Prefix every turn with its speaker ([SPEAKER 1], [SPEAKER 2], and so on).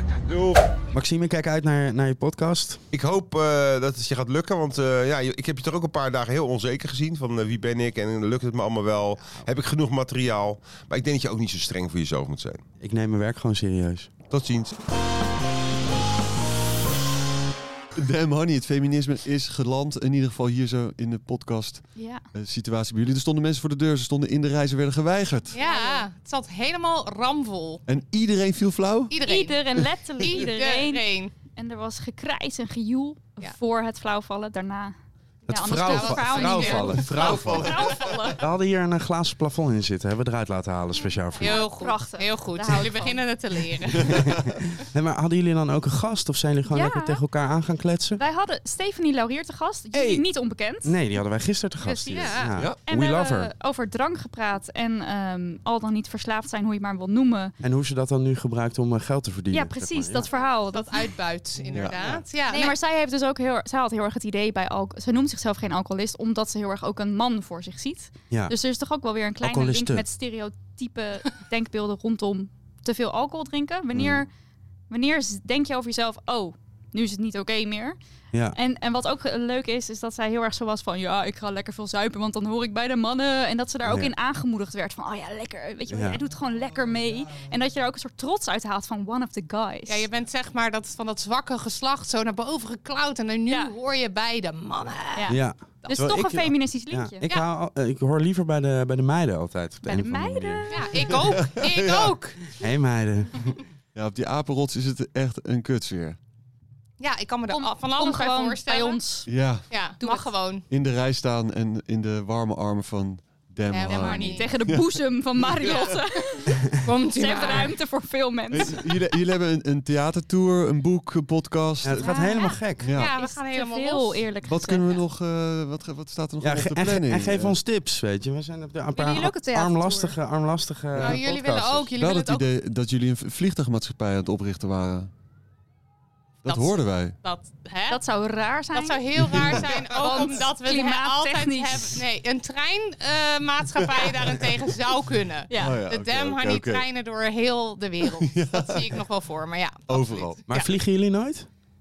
[SPEAKER 1] Doeg.
[SPEAKER 2] Maxime, kijk uit naar, naar je podcast.
[SPEAKER 1] Ik hoop eh, dat het je gaat lukken, want eh, ja, je- ik heb je toch ook een paar dagen heel onzeker gezien. Van eh, wie ben ik en lukt het me allemaal wel? Heb ik genoeg materiaal? Maar ik denk dat je ook niet zo streng voor jezelf moet zijn.
[SPEAKER 2] Ik neem mijn werk gewoon serieus.
[SPEAKER 1] Tot ziens.
[SPEAKER 3] Damn honey, het feminisme is geland. In ieder geval hier zo in de podcast
[SPEAKER 4] Ja.
[SPEAKER 3] eh, situatie bij jullie. Er stonden mensen voor de deur, ze stonden in de rij, ze werden geweigerd.
[SPEAKER 4] Ja, het zat helemaal ramvol.
[SPEAKER 3] En iedereen viel flauw?
[SPEAKER 4] Iedereen.
[SPEAKER 5] Iedereen, letterlijk iedereen.
[SPEAKER 4] Iedereen.
[SPEAKER 5] En er was gekrijs en gejoel voor het flauwvallen daarna.
[SPEAKER 2] Het
[SPEAKER 5] anders
[SPEAKER 2] vrouw,
[SPEAKER 5] kan het verhaal niet meer.
[SPEAKER 2] vrouwvallen.
[SPEAKER 5] Vrouwvallen.
[SPEAKER 2] We hadden hier een eh, glazen plafond in zitten. Hebben we eruit laten halen, speciaal voor
[SPEAKER 4] Heel goed. Heel goed. Jullie beginnen het te leren.
[SPEAKER 2] Nee, maar hadden jullie dan ook een gast? Of zijn jullie gewoon
[SPEAKER 5] Ja.
[SPEAKER 2] lekker tegen elkaar aan gaan kletsen?
[SPEAKER 5] Wij hadden Stephanie Laurier te gast, jullie niet onbekend.
[SPEAKER 2] Nee, die hadden wij gisteren te gast.
[SPEAKER 5] Dus
[SPEAKER 2] hier.
[SPEAKER 5] ja.
[SPEAKER 2] Ja.
[SPEAKER 5] En
[SPEAKER 2] We
[SPEAKER 5] we
[SPEAKER 2] love her.
[SPEAKER 5] hebben over drank gepraat en ehm, al dan niet verslaafd zijn, hoe je maar wil noemen.
[SPEAKER 2] En hoe ze dat dan nu gebruikt om eh, geld te verdienen.
[SPEAKER 5] ja,
[SPEAKER 2] zeg
[SPEAKER 5] precies,
[SPEAKER 2] maar.
[SPEAKER 5] dat verhaal. Dat
[SPEAKER 4] uitbuit, inderdaad. Ja.
[SPEAKER 5] nee, maar zij, heeft dus ook heel, zij had heel erg het idee bij alcohol. Zij noemt zichzelf geen alcoholist, omdat ze heel erg ook een man voor zich ziet.
[SPEAKER 2] Ja.
[SPEAKER 5] Dus er is toch ook wel weer een kleine link
[SPEAKER 2] Alcoholiste.
[SPEAKER 5] met stereotype denkbeelden rondom te veel alcohol drinken. Wanneer, wanneer z- denk je over jezelf, oh, nu is het niet oké meer.
[SPEAKER 2] Ja.
[SPEAKER 5] En, en wat ook eh, leuk is, is dat zij heel erg zo was van... ja, ik ga lekker veel zuipen, want dan hoor ik bij de mannen. En dat ze daar ook
[SPEAKER 2] Ja.
[SPEAKER 5] in aangemoedigd werd van... oh ja, lekker, weet je wel,
[SPEAKER 2] Ja.
[SPEAKER 5] jij doet gewoon lekker mee. En dat je daar ook een soort trots uit haalt van one of the guys.
[SPEAKER 4] Ja, je bent zeg maar dat, van dat zwakke geslacht zo naar boven geklauwd. En dan nu hoor je bij de mannen.
[SPEAKER 2] Ja. Ja.
[SPEAKER 5] Dus
[SPEAKER 2] Terwijl
[SPEAKER 5] toch een feministisch
[SPEAKER 2] ja,
[SPEAKER 5] liedje.
[SPEAKER 2] ik,
[SPEAKER 5] Ja.
[SPEAKER 2] hou al- eh, ik hoor liever bij de, bij de meiden altijd. op
[SPEAKER 5] Bij
[SPEAKER 2] een
[SPEAKER 5] de
[SPEAKER 2] of andere manier.
[SPEAKER 4] Ja, ik ook. Ik ook.
[SPEAKER 2] Hé meiden.
[SPEAKER 3] Ja, op die apenrots is het echt een kutsfeer.
[SPEAKER 4] Ja, ik kan me er
[SPEAKER 5] Kom-
[SPEAKER 4] al- van
[SPEAKER 5] kom
[SPEAKER 4] alles bij
[SPEAKER 5] gewoon
[SPEAKER 4] voorstellen.
[SPEAKER 5] bij ons.
[SPEAKER 3] Ja,
[SPEAKER 4] Ja, doe mag gewoon.
[SPEAKER 3] in de rij staan en in de warme armen van Damn
[SPEAKER 5] Ja,
[SPEAKER 3] honey.
[SPEAKER 5] maar niet. Tegen de boezem van Marilotte.
[SPEAKER 4] Komt
[SPEAKER 5] Ze heeft ruimte voor veel mensen.
[SPEAKER 3] Ja. Jullie, jullie hebben een, een theatertour, een boek, een podcast.
[SPEAKER 2] het gaat Ja. helemaal gek.
[SPEAKER 3] Ja.
[SPEAKER 4] Ja, we gaan helemaal los.
[SPEAKER 5] eerlijk
[SPEAKER 3] Wat kunnen we nog, eh, wat, ge- wat staat er nog
[SPEAKER 2] Ja,
[SPEAKER 3] op
[SPEAKER 2] ge-
[SPEAKER 3] de
[SPEAKER 2] en, ge-
[SPEAKER 3] planning?
[SPEAKER 2] en geef
[SPEAKER 3] Eh,
[SPEAKER 2] ons tips, weet je. We zijn op de een
[SPEAKER 4] jullie ook een
[SPEAKER 2] paar
[SPEAKER 4] theatertour?
[SPEAKER 2] armlastige, armlastige
[SPEAKER 4] Nou, jullie
[SPEAKER 2] podcasters.
[SPEAKER 4] willen ook, jullie
[SPEAKER 3] wel
[SPEAKER 4] willen
[SPEAKER 3] het
[SPEAKER 4] het ook.
[SPEAKER 3] idee dat jullie een v- vliegtuigmaatschappij aan het oprichten waren. Dat, hoorden wij.
[SPEAKER 4] Dat, hè?
[SPEAKER 5] Dat zou raar zijn.
[SPEAKER 4] Dat zou heel raar zijn, ook
[SPEAKER 5] Want
[SPEAKER 4] omdat we het
[SPEAKER 5] klimaattechnisch-
[SPEAKER 4] altijd hebben... Nee, een treinmaatschappij daarentegen zou kunnen.
[SPEAKER 2] Ja. Oh ja,
[SPEAKER 4] de
[SPEAKER 2] oké,
[SPEAKER 4] Dam
[SPEAKER 2] oké,
[SPEAKER 4] Honey
[SPEAKER 2] oké.
[SPEAKER 4] treinen door heel de wereld. Dat zie ik nog wel voor, maar ja.
[SPEAKER 2] Overal. Maar vliegen jullie nooit?